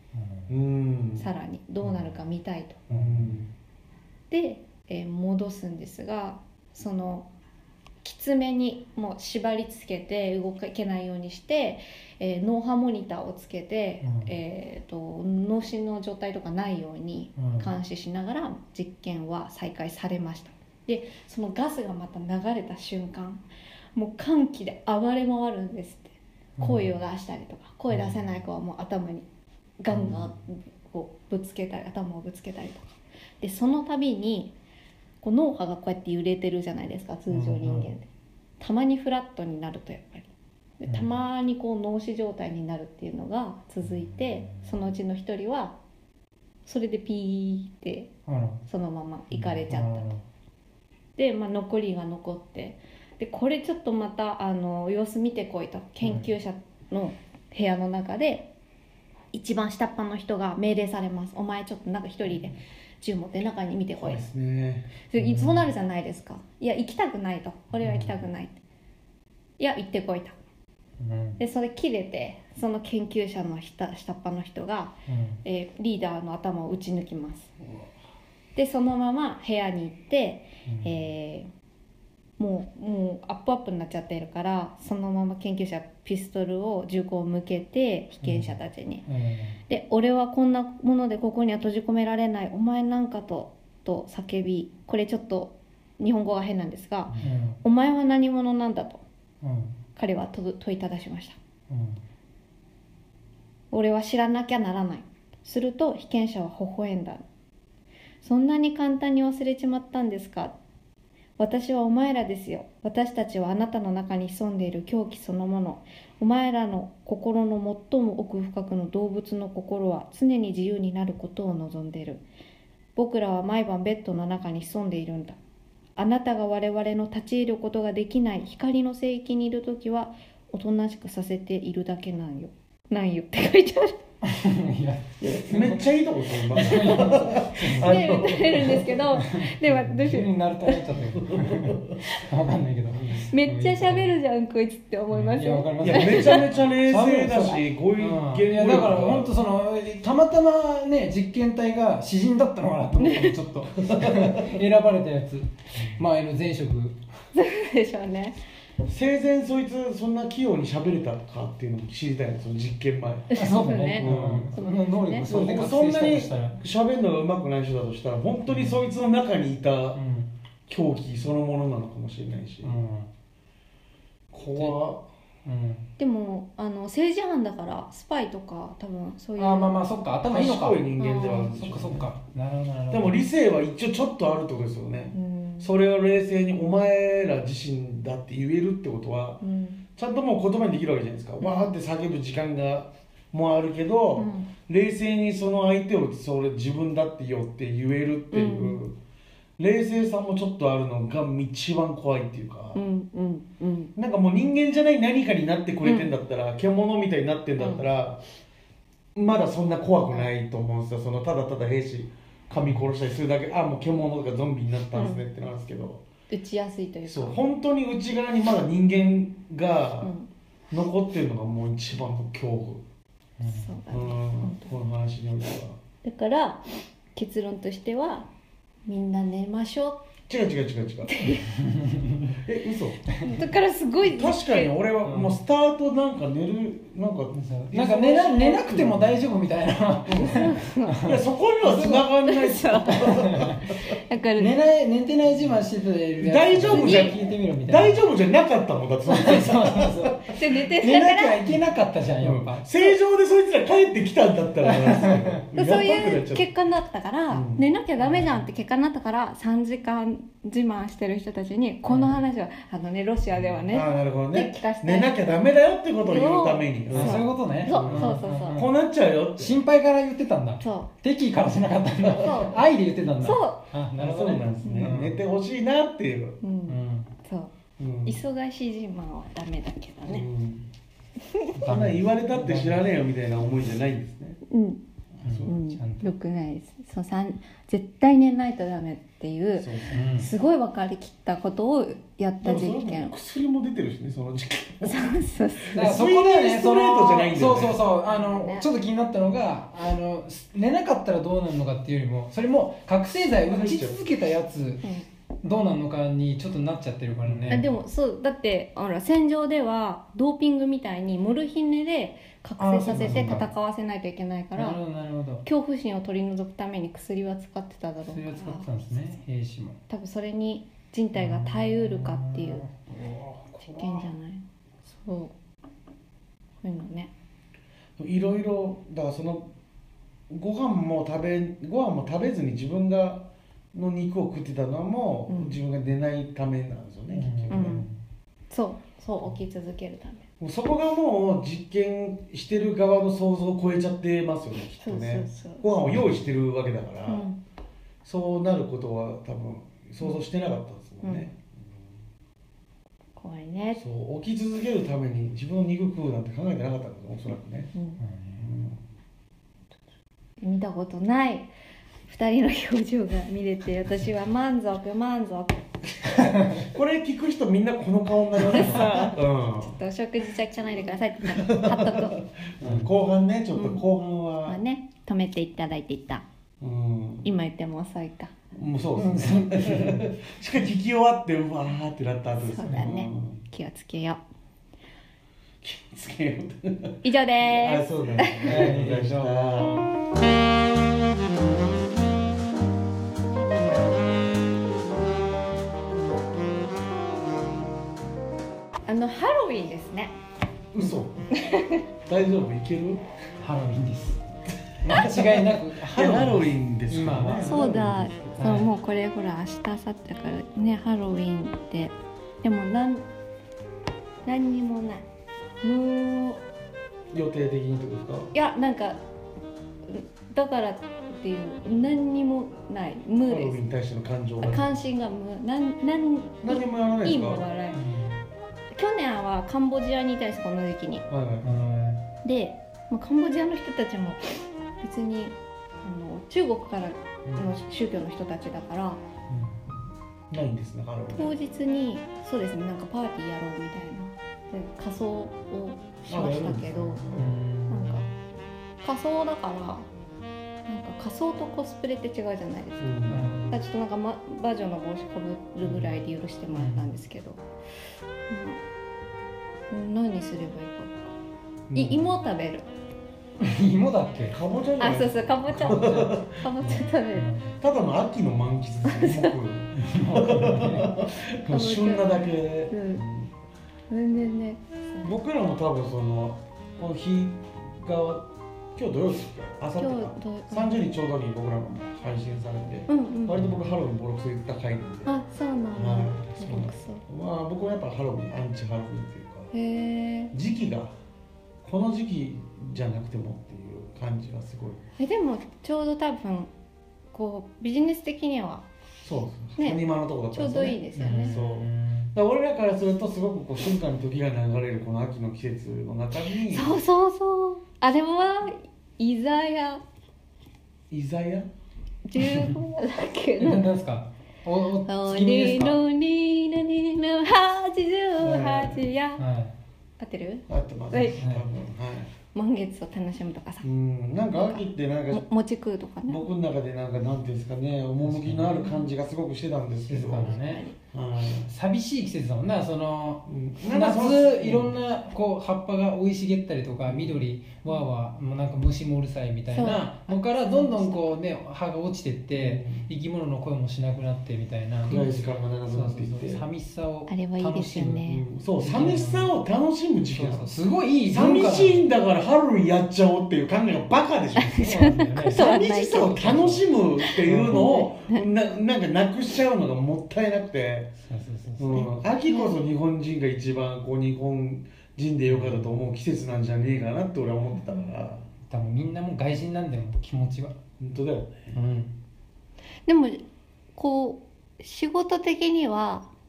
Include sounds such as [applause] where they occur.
さらにどうなるか見たいと。うん。で、えー戻すんですがそのきつめにもう縛りつけて動けないようにして、えー脳波モニターをつけて、うん。えー、と脳死の状態とかないようにうん。監視しながら実験は再開されました。でそのガスがまた流れた瞬間もう歓喜で暴れ回るんですって。声を出したりとか声出せない子はもう頭にガンガンこうぶつけたり頭をぶつけたりとか。でその度にこう脳波がこうやって揺れてるじゃないですか通常人間って。たまにフラットになるとやっぱり。たまにこう脳死状態になるっていうのが続いてそのうちの一人はそれでピーってそのまま行かれちゃったと。で、まあ、残りが残ってでこれちょっとまたあの様子見てこいと。研究者の部屋の中で一番下っ端の人が命令されます。お前ちょっとなんか一人で銃持って中に見てこい。怖いですね。でうん。そうなるじゃないですか。いや行きたくないと。俺は行きたくないいや行ってこいと。うん。でそれ切れてその研究者の下下っ端の人が、えーリーダーの頭を撃ち抜きます。でそのまま部屋に行ってえーもうもうアップアップになっちゃってるからそのまま研究者ピストルを銃口を向けて被験者たちに、で「俺はこんなものでここには閉じ込められない。お前なんかと」と叫びこれちょっと日本語が変なんですが「お前は何者なんだ」と彼は問問いただしました「俺は知らなきゃならない」すると被験者は微笑んだ「そんなに簡単に忘れちまったんですか?」私はお前らですよ。私たちはあなたの中に潜んでいる狂気そのもの。お前らの心の最も奥深くの動物の心は常に自由になることを望んでいる。僕らは毎晩ベッドの中に潜んでいるんだ。あなたが我々の立ち入ることができない光の聖域にいる時はおとなしくさせているだけなんよ。なんよって書いてある。いやめっちゃいいとこそんなあでの打たれるんですけどではどうしよう急になると思っちゃったよわかんないけど。めっちゃ喋るじゃんこいつって思います。いやわかります。いやめちゃめちゃ冷静だしそうこういううん言いやだから本当そのたまたまね実験体が詩人だったのかなと思ってちょっと。[laughs] 選ばれたやつ。前の前職。でしょうね生前そいつそんな器用に喋れたかっていうのを知りたいのその実験前。あ [laughs] そうだね。うん。その能力それで覚そんなに喋るのが上手くない人だとしたら本当にそいつの中にいたうん狂気そのものなのかもしれないし、怖っ。うん。でもあの政治犯だからスパイとか多分そういうあまあまあそっか。頭いいのか。賢い人間ではあるんでしょうね。そっかそっか。なるほど。でも理性は一応ちょっとあるってことですよね、うんそれを冷静にお前ら自身だって言えるってことはうん。ちゃんともう言葉にできるわけじゃないですか、うん。わーって叫ぶ時間がもあるけど、うん。冷静にその相手をそれ自分だってよって言えるっていう、う冷静さもちょっとあるのが一番怖いっていうか、うんなんかもう人間じゃない何かになってくれてんだったら、獣みたいになってんだったら、まだそんな怖くないと思うんですよ。そのただただ兵士噛み殺したりするだけあもう獣とかゾンビになったんですねってなんですけど、打ちやすいというか。そう本当に内側にまだ人間がうん。残ってるのがもう一番の恐怖、そうだねこの話においてはだから結論としてはみんな寝ましょ違う違う違う違う。え嘘。うだからすごい。確かに俺はもうスタートなんか寝るなんかなんか寝な寝なくても大丈夫みたいな。いやそこには繋がんない。ですよだから寝ない寝てない自慢してるやつ。大丈夫じゃん。聞いてみろみたいな。大丈夫じゃなかったもんだって。そうそうそうで寝て寝なきゃいけなかったじゃんやっぱ、正常でそいつら帰ってきたんだったら [laughs] そういう結結果になったから、うん。寝なきゃダメじゃんって結果になったから3時間自慢してる人たちにこの話は、あのねロシアではねああなるほどね。で聞かせて。寝なきゃダメだよってことを言うために。あそういうことね。そうんそうそうそう。んこうなっちゃうよって。心配から言ってたんだ。そ敵意からじゃなかったんだ。そう。愛で言ってたんだ。う。そあなるほそうなんですね、うん。寝てほしいなっていう、う、うん。うん。そう。うん。忙しい自慢はダメだけどね。うん。そんな言われたって知らねえよみたいな思いじゃないんですね。うん、よくないです。そうさん絶対寝ないとダメっていうそううんすごい分かりきったことをやった実験。も薬も出てるしねその時期 [laughs] そうそうだからそこだよねストレートじゃないんだよね。そのそうそうそうあの、ね。ちょっと気になったのがあの寝なかったらどうなるのかっていうよりもそれも覚醒剤打ち続けたやつそう、どうなるのかにちょっとなっちゃってるからね。うんあでもそうだってほら戦場ではドーピングみたいにモルヒネで覚醒させて戦わせないといけないからなるほどなるほど。恐怖心を取り除くために薬は使ってただろうから。を使ってたんですね兵士も。多分それに人体が耐えうるかっていう実験じゃない？そう。そういうのね。いろいろだからそのご飯も食べご飯も食べずに自分がの肉を食ってたのはもう、うん。自分が寝ないためなんですよね、結局ね。うん。そうそう起き続けるため。そこがもう実験してる側の想像を超えちゃってますよねきっとね。ご飯を用意してるわけだから、うん。そうなることは多分想像してなかったですもんね、怖いね。そう起き続けるために自分の肉食うなんて考えてなかったんですおそらくね、見たことない二人の表情が見れて私は満足満足。[laughs] これ聞く人みんなこの顔になりますからちょっとお食事中じゃないでくださいって貼っと。くうん、後半ねちょっと後半は、まあね止めていただいていた。うん。今言っても遅いか。もうそうですね、しかも聞き終わってうわーってなった後ですそうだね。ん。気をつけよ気をつけよう。う以上あです。そうだね。ありがとうございましあのハロウィンですね。嘘。[laughs] 大丈夫？いける？ハロウィンです。間違いなくハロウィンです今は。そうだ、そうはい。もうこれほら明日明後日だからねハロウィンって。でもなん何にもない。無予定的にってことですか？いやなんかだからっていう何にもない。無ハロウィンでに対しての感情が。す関心が無。なんなん何もやらないいいですか？ものがない去年はカンボジアにいたんですこの時期に。はいはいうんで、まあ、カンボジアの人たちも別にあの中国からの宗教の人たちだから。ないんですね当日にそうですねなんかパーティーやろうみたいな。で仮装をしましたけど。ね。なんか仮装だからなんか仮装とコスプレって違うじゃないですか。うん。ちょっとなんか、ま、バージョンの帽子かぶるぐらいで許してもらったんですけど、うん、何すればいいか、い芋食べる。[laughs] 芋だっけ？かぼちゃじゃあそうそうかぼちゃ。[laughs] かぼちゃ食べる。ただの秋の満喫ですね僕。[laughs] 旬なだけ。でうん。全然ね。僕らも多分そのこの日が今日土曜日あさってか。どう？30日ちょうどに僕らも配信されてうんうん。割と僕ハロウィンボロクソ言った回なんで。あそうなんだ。はい。ボロクソ。まあ僕はやっぱハロウィンアンチハロウィンという。かへえ時期がこの時期じゃなくてもっていう感じがすごい。えでもちょうど多分こうビジネス的には。そうですね。谷間のとこだったんですよね。ちょうどいいですよね。そう。だから俺らからするとすごくこう静かに時が流れるこの秋の季節の中に。そうそうそう。あれはイザヤ居酒屋？15だっけなななんですか？おおお月見ですか？にのにのにの88や。は合ってる？あってます、はい。多分はい。満月を楽しむとかさ。うん。なんか秋ってなんかも餅食うとかね。僕の中でなんかなんていうんですかね趣のある感じがすごくしてたんですけど、静かなね。はい寂しい季節だもんな。そのうん。なんかその夏いろんなこう葉っぱが生い茂ったりとか緑わーわーもうなんか虫もうるさいみたいなのからどんどんこうね葉が落ちてって生き物の声もしなくなってみたいな暗い時間が長くなっていって。そうそう寂しさをあれはいいですよね。うん。そう寂しさを楽しむ時期なのそうそう。すごいいい寂しいんだからハロウィンやっちゃおうっていう考えがバカでしょ。[laughs] 寂しさを楽しむっていうのをななんかなくしちゃうのがもったいなくて、そうそうそううそう、ん、秋こそ日本人が一番こう日本人でよかったと思う季節なんじゃねえかなって俺は思ってたから。多分みんなもう外人なんだよ気持ちは、本当だよね。うん、でもこう仕事的には